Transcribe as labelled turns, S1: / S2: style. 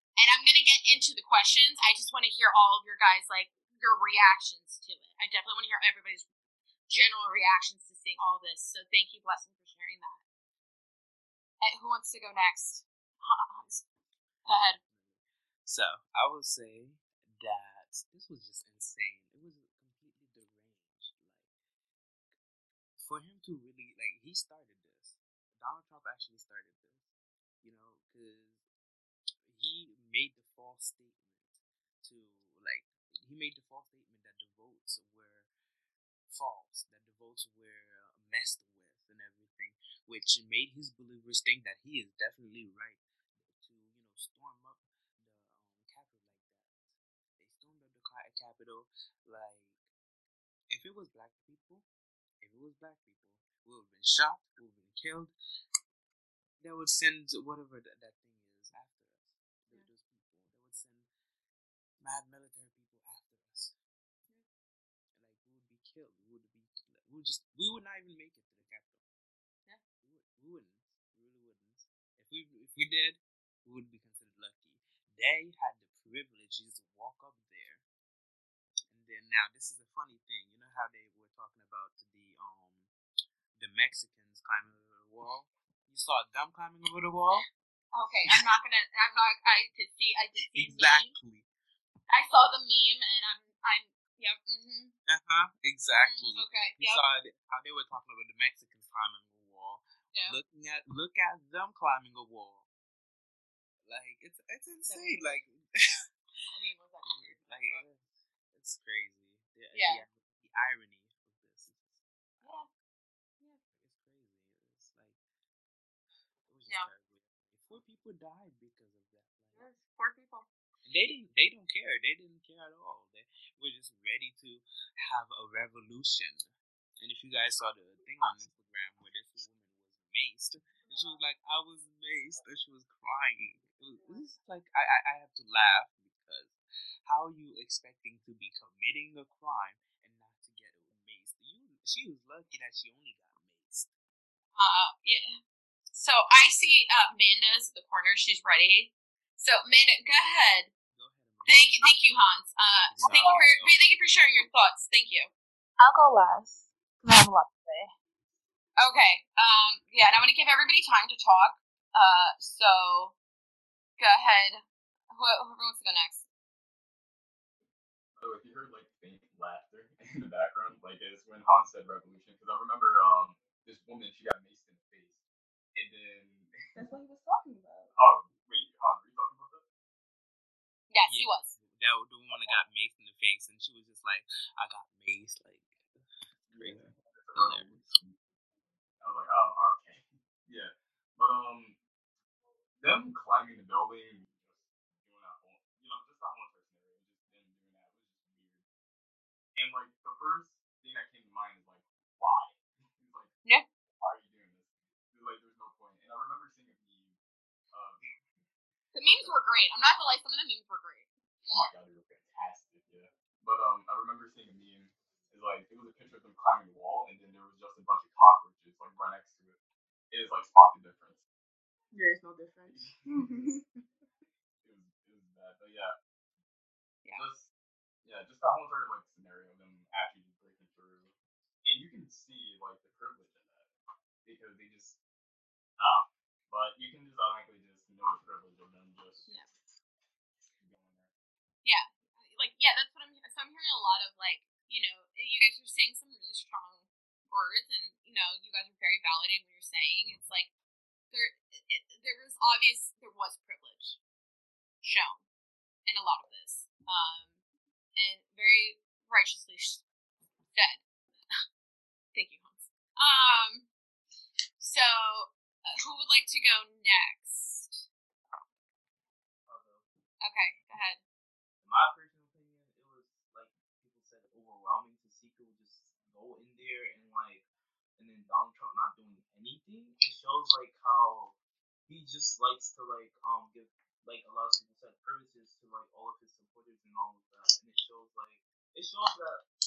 S1: and I'm gonna get into the questions. I just want to hear all of your guys like your reactions to it. I definitely want to hear everybody's general reactions to seeing all this. So thank you, Blessing, for sharing that. Uh, who wants to go next? Hans. Go ahead.
S2: So I would say that this was just insane. It was completely deranged. Like for him to really like he started this. Donald Trump actually started this. You know, because he made the false statement to like he made the false statement that the votes were false, that the votes were uh, messed with and everything, which made his believers think that he is definitely right to you know storm up the um, Capitol like that. They stormed up the ca- Capitol like if it was black people, if it was black people, we would have been shot, we would have been killed. They would send whatever that, that thing is after us. Th- Those people, they would send mad military people after us. Like we would be killed. We would be. We would just. We would not even make it to the Capitol.
S1: Yeah.
S2: We, would, we wouldn't. We really wouldn't. If we if we did, we would be considered lucky. They had the privilege just to walk up there. And then now this is a funny thing. You know how they were talking about the um the Mexicans climbing over the wall. You saw them climbing over the wall.
S1: Okay, I'm not gonna. I'm not. I did see. I did see. the meme.
S2: Exactly.
S1: I saw the meme, and I'm. I'm. Yep. Mm-hmm.
S2: Uh huh. Exactly.
S1: Okay.
S2: You
S1: Yep.
S2: saw how they were talking about the Mexicans climbing a wall.
S1: Yeah.
S2: Looking at look at them climbing a wall. Like it's it's insane. Like
S1: I mean, was that weird?
S2: like it's crazy. The,
S1: Yeah.
S2: The, the irony of this. Is,
S1: Yeah.
S2: it's crazy. It's like it was
S1: Yeah.
S2: Four people died because of that. Like,
S1: There's four people.
S2: they didn't they don't care. They didn't care at all. They were just ready to have a revolution. And if you guys saw the thing on Instagram where this woman was maced, and she was uh-huh. like, I was maced, and she was crying. It was, it was like I, I I have to laugh how are you expecting to be committing a crime and not to get maced? You she was lucky that she only got maced.
S1: Uh, yeah. So I see uh, Amanda's at the corner. She's ready. So Amanda, go ahead.
S2: Go ahead. Amanda.
S1: Thank you, thank you, Hans. Uh, thank you for thank you for sharing your thoughts. Thank you.
S3: I'll go last. I have a lot to say.
S1: Okay. Um. Yeah, and I want to give everybody time to talk. Uh. So, go ahead. Who, whoever wants to go next.
S4: By the way, if you heard like faint laughter in the background, like it's when Hans said revolution, because I remember um this woman she got maced in the face, and then
S5: That's what he was talking about.
S4: oh wait, Hans, were you talking about that?
S1: Yes, he was.
S2: That was the one that got maced in the face, and she was just like, I got maced, like crazy.
S4: It's. I was like, oh, okay, yeah. But um, them climbing the building, just doing that whole, you know, just that whole entire scenario, just them doing that was just weird. And like the first thing that came to mind is like, why? It's like,
S1: Yeah.
S4: why are you doing this? It's like there's no point. And I remember seeing a meme. Uh,
S1: The memes were great. I'm not gonna lie. Some of the memes were great.
S4: Oh my god, they were fantastic, yeah. But um, I remember seeing a meme. It's like it was a picture of them climbing the wall, and then there was just a bunch of cockroaches like right next to it. It is like spot the difference.
S5: There is no difference.
S4: It was it was bad, but yeah.
S1: Yeah.
S4: Just yeah, just that whole entire like see like the privilege in that because they just ah, but you can just automatically just know the privilege of them just
S1: yeah. Yeah, like yeah, that's what I'm. So I'm hearing a lot of like you know you guys are saying some really strong words and you know you guys are very validating what you're saying. It's like there it, there was obvious there was privilege shown in a lot of this, um, and very righteously said. Um, so uh, who would like to go next? Okay, go ahead.
S6: In my personal opinion, it was like people said overwhelming to see people just go in there and like, and then Donald Trump not doing anything. It shows like how he just likes to like um give like a lot of people said privileges to like all of his supporters and all of that, and it shows like it shows that